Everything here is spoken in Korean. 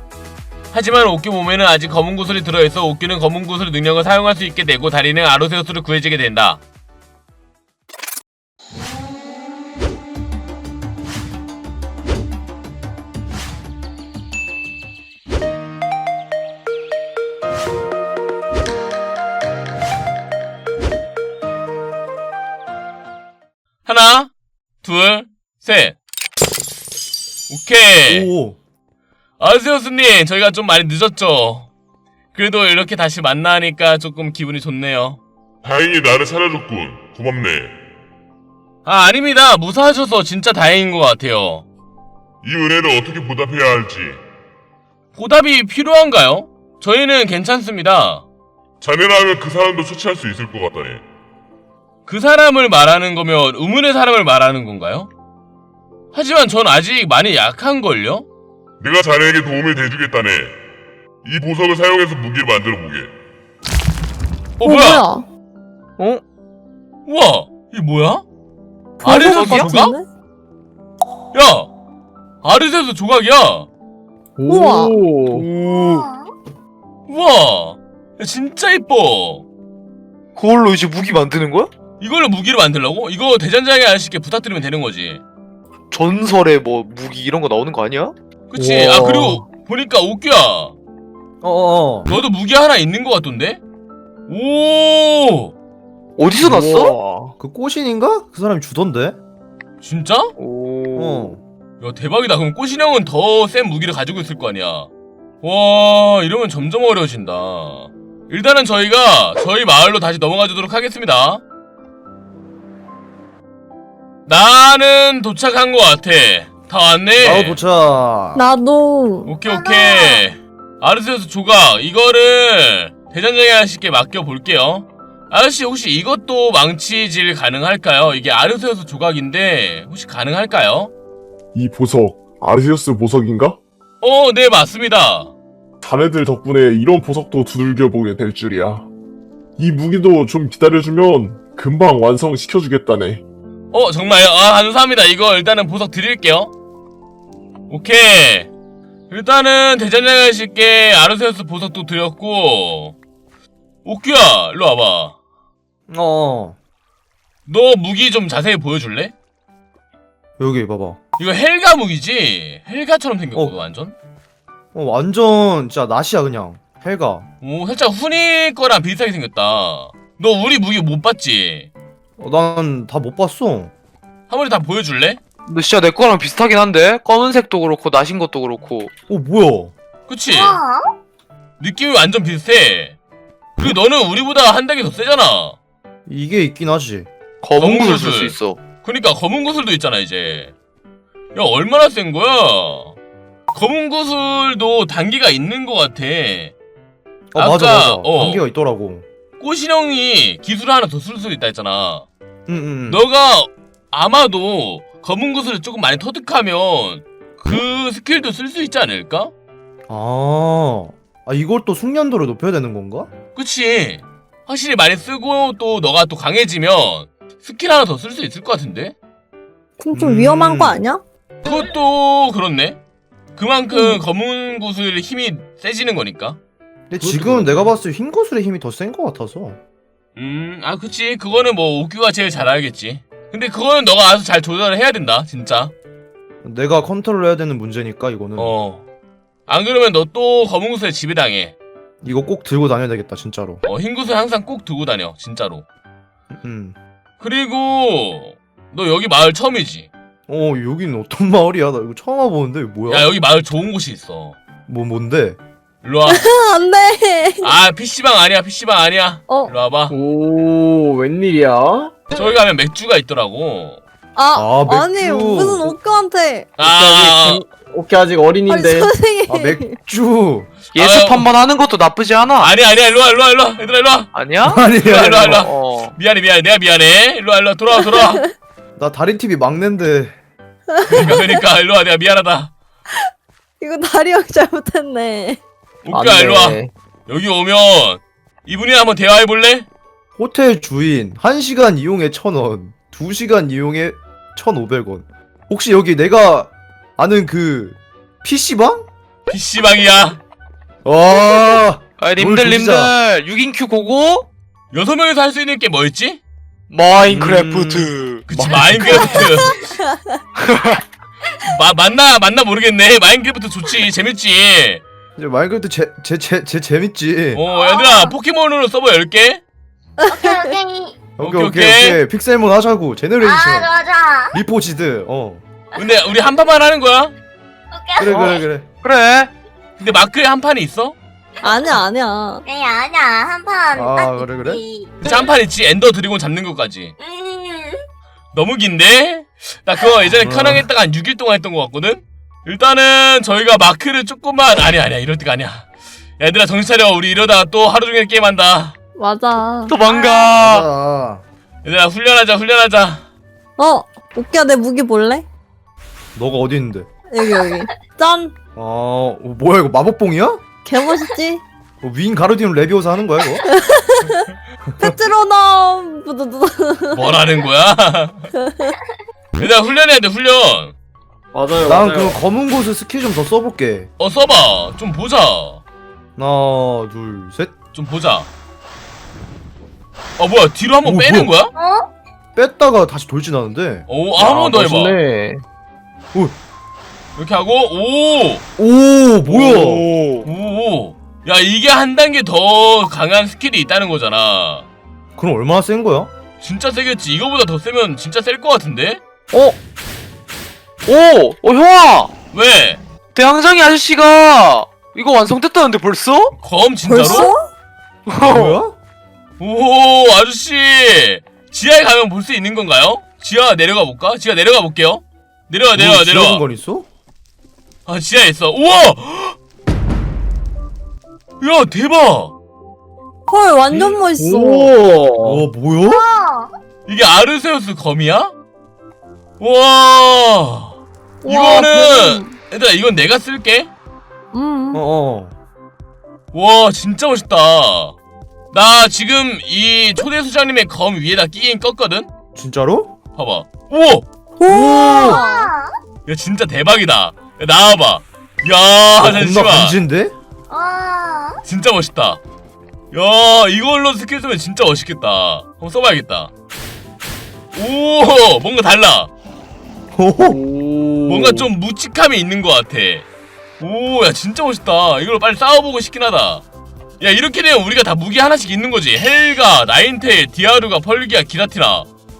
하지만 옥규 몸에는 아직 검은 구슬이 들어있어 옥규는 검은 구슬 능력을 사용할 수 있게 되고 다리는 아로세우스를 구해지게 된다. 하나, 둘, 셋. 오케이. 오. 아세우스님, 저희가 좀 많이 늦었죠. 그래도 이렇게 다시 만나니까 조금 기분이 좋네요. 다행히 나를 살려줬군. 고맙네. 아, 아닙니다. 무사하셔서 진짜 다행인 것 같아요. 이 은혜를 어떻게 보답해야 할지. 보답이 필요한가요? 저희는 괜찮습니다. 자네라면 그 사람도 처치할 수 있을 것 같다네. 그 사람을 말하는 거면 의문의 사람을 말하는 건가요? 하지만 전 아직 많이 약한걸요? 내가 자네에게 도움을 대주겠다네. 이 보석을 사용해서 무기를 만들어 보게. 어, 뭐야? 어? 우와, 이게 뭐야? 보석이야? 조각? 야! 아르세우스 조각이야! 우와. 오. 우와! 야, 진짜 이뻐! 그걸로 이제 무기 만드는 거야? 이걸로 무기를 만들라고? 이거 대전장에 아저씨께 부탁드리면 되는 거지. 전설의 뭐 무기 이런 거 나오는 거 아니야? 그치? 우와. 아, 그리고 보니까 옥규야. 어어. 너도 무기 하나 있는 것 같던데? 오! 어디서 났어? 그 꼬신인가? 그 사람이 주던데? 진짜? 오. 어. 야, 대박이다. 그럼 꼬신형은 더 센 무기를 가지고 있을 거 아니야. 와, 이러면 점점 어려워진다. 일단은 저희가 저희 마을로 다시 넘어가 주도록 하겠습니다. 나는 도착한 것 같아. 다 왔네. 나도 도착. 나도 오케이 오케이 아르세우스 조각 이거를 대전장의 아저씨께 맡겨 볼게요 아저씨 혹시 이것도 망치질 가능할까요? 이게 아르세우스 조각인데 혹시 가능할까요? 이 보석 아르세우스 보석인가? 어 네 맞습니다 자네들 덕분에 이런 보석도 두들겨 보게 될 줄이야. 이 무기도 좀 기다려주면 금방 완성시켜주겠다네. 어 정말요? 아 감사합니다 이거 일단은 보석 드릴게요 오케이 일단은 아저씨께 아르세우스 보석도 드렸고 오큐야 일로 와봐 어. 너 무기 좀 자세히 보여줄래? 여기 봐봐. 이거 헬가 무기지? 헬가처럼 생겼거든 어. 완전? 어 완전 진짜 낫이야 그냥. 헬가. 오 살짝 훈이 거랑 비슷하게 생겼다 너 우리 무기 못 봤지? 어, 난 다 못 봤어. 한 번에 다 보여줄래? 근데 진짜 내 거랑 비슷하긴 한데? 검은색도 그렇고 나신 것도 그렇고 어 뭐야? 그치? 느낌이 완전 비슷해 그리고 너는 우리보다 한 단계 더 세잖아 이게 있긴 하지. 검은 검은 구슬 구슬. 쓸수 있어 그니까 검은 구슬도 있잖아 이제 야 얼마나 센 거야? 검은 구슬도 단계가 있는 것 같아 어 아까, 맞아 맞아. 어. 단계가 있더라고. 꼬신형이 기술을 하나 더 쓸 수 있다 했잖아 응응. 너가 아마도 검은 구슬을 조금 많이 터득하면 그 스킬도 쓸 수 있지 않을까? 아. 아 이걸 또 숙련도를 높여야 되는 건가? 그치? 확실히 많이 쓰고 또 너가 또 강해지면 스킬 하나 더 쓸 수 있을 것 같은데? 그럼 좀 음. 위험한 거 아니야? 그것도 그렇네? 그만큼 음. 검은 구슬 힘이 세지는 거니까 근데 지금. 내가 봤을 때 흰 구슬의 힘이 더 센 것 같아서. 음, 아 그치 그거는 뭐 옥규가 제일 잘 알겠지 근데 그거는 너가 알아서 잘 조절을 해야 된다 진짜 내가 컨트롤 해야 되는 문제니까 이거는. 어. 안 그러면 너 또 검은 구슬에 지배당해 이거 꼭 들고 다녀야 되겠다 진짜로. 어, 흰 구슬 항상 꼭 두고 다녀 진짜로 음. 그리고 너 여기 마을 처음이지? 어 여긴 어떤 마을이야? 나 이거 처음 와보는데 이거 뭐야? 야 여기 마을 좋은 곳이 있어 뭐 뭔데? 일로와 안돼. 아 PC방 아니야 PC방 아니야 어. 일로 와봐 오, 웬일이야? 저기 가면 맥주가 있더라고 아, 아, 아니 맥주. 무슨 옥교한테 아, 저기 오케이 아직 아니 어린인데. 선생님. 아 맥주. 예습 한번 하는 것도 나쁘지 않아. 아니야 아니야 일로와 일로와 일로와 얘들아 일로와 아니야? 아니야. 일로와 일로와 일로와 어. 미안해 미안해 내가 미안해 일로와 일로와 돌아와 돌아와 나 다리 TV 막는데. 그러니까 그러니까 일로와 내가 미안하다 이거 다리 형 잘못했네. 웃겨 일로와 여기 오면 이분이랑 한번 대화해 볼래? 호텔 주인 1시간 이용에 1,000원, 2시간 이용에 1,500원. 혹시 여기 내가 아는 그 PC방? PC방이야 와. 아, 님들, 뭘 님들, 조지자. 6인큐 고고? 여섯 명이서 할 수 있는 게 뭐였지? 마인크래프트. 그치 마인크래프트 마, 맞나 맞나 모르겠네 마인크래프트 좋지 재밌지 이제 마인크래프트 제, 제, 제, 제 재밌지. 어 얘들아 포켓몬으로 서버 열게 오케이 오케이. 오케이, 오케이, 오케이, 오케이. 오케이. 픽셀몬 하자고. 제너레이션. 아 맞아. 리포지드. 어. 근데 우리 한 판만 하는 거야 오케이. 그래, 그래, 그래. 그래. 근데 마크에 한 판이 있어? 아니야 아니야. 아니야 아니야 한 판. 아, 딱 그래, 그래? 있지. 그치 한판 있지 엔더 드래곤 잡는 것까지 음. 너무 긴데? 나 그거 예전에 어. 켜랑 했다가 한 6일 동안 했던 것 같거든? 일단은 저희가 마크를 조금만 아니야 아니야 이럴 때가 아니야 얘들아 정신 차려 우리 이러다가 또 하루 종일 게임한다 맞아. 도망가. 아. 얘들아 훈련하자 훈련하자 어 오키야 내 무기 볼래? 너가 어디 있는데? 여기 여기. 짠. 아, 어, 뭐야 이거 마법봉이야? 개 멋있지? 어, 윈 가르디움 레비오사 하는 거야 이거? 페트로넘. 부두두. 뭐라는 거야? 얘들아 훈련해야 돼 훈련 맞아요 난 맞아요. 그 검은 곳을 스킬 좀 더 써볼게. 어 써봐 좀 보자 하나, 둘, 셋. 좀 보자 어 뭐야 뒤로 한번 오, 빼는 뭐야? 거야? 어? 뺐다가 다시 돌진하는데. 오한 번 더 해봐 멋있네. 이렇게 하고 오 오, 뭐야? 오. 야 이게 한 단계 더 강한 스킬이 있다는 거잖아 그럼 얼마나 센 거야? 진짜 세겠지 이거보다 더 세면 진짜 셀 것 같은데? 어? 오! 어, 형아! 왜? 대항장이 아저씨가 이거 완성됐다는데 벌써? 검 진짜로? 벌써? 뭐야? 오 아저씨 지하에 가면 볼 수 있는 건가요? 지하 내려가 볼까? 지하 내려가 볼게요 내려와 내려와 뭐 내려와 건 있어? 아 지하에 있어 우와! 야 대박 헐 완전 멋있어. 오. 어, 뭐야? 어. 이게 아르세우스 검이야? 와 우와, 이거는 얘들아 이건 내가 쓸게 음. 어, 어. 와 진짜 멋있다 나 지금 이 초대 수장님의 검 위에다 끼긴 껐거든? 진짜로? 봐봐 우와 오. 와. 야 진짜 대박이다 야, 나와봐 야 아, 겁나 잠시만 간지인데? 와. 진짜 멋있다 야 이걸로 스킬 쓰면 진짜 멋있겠다 한번 써봐야겠다 오 뭔가 달라 오, 뭔가 좀 묵직함이 있는 것 같아 오 야 진짜 멋있다 이걸로 빨리 싸워보고 싶긴 하다 야 이렇게 되면 우리가 다 무기 하나씩 있는 거지. 헬가, 나인테일, 디아루가, 펄기아, 기라티나.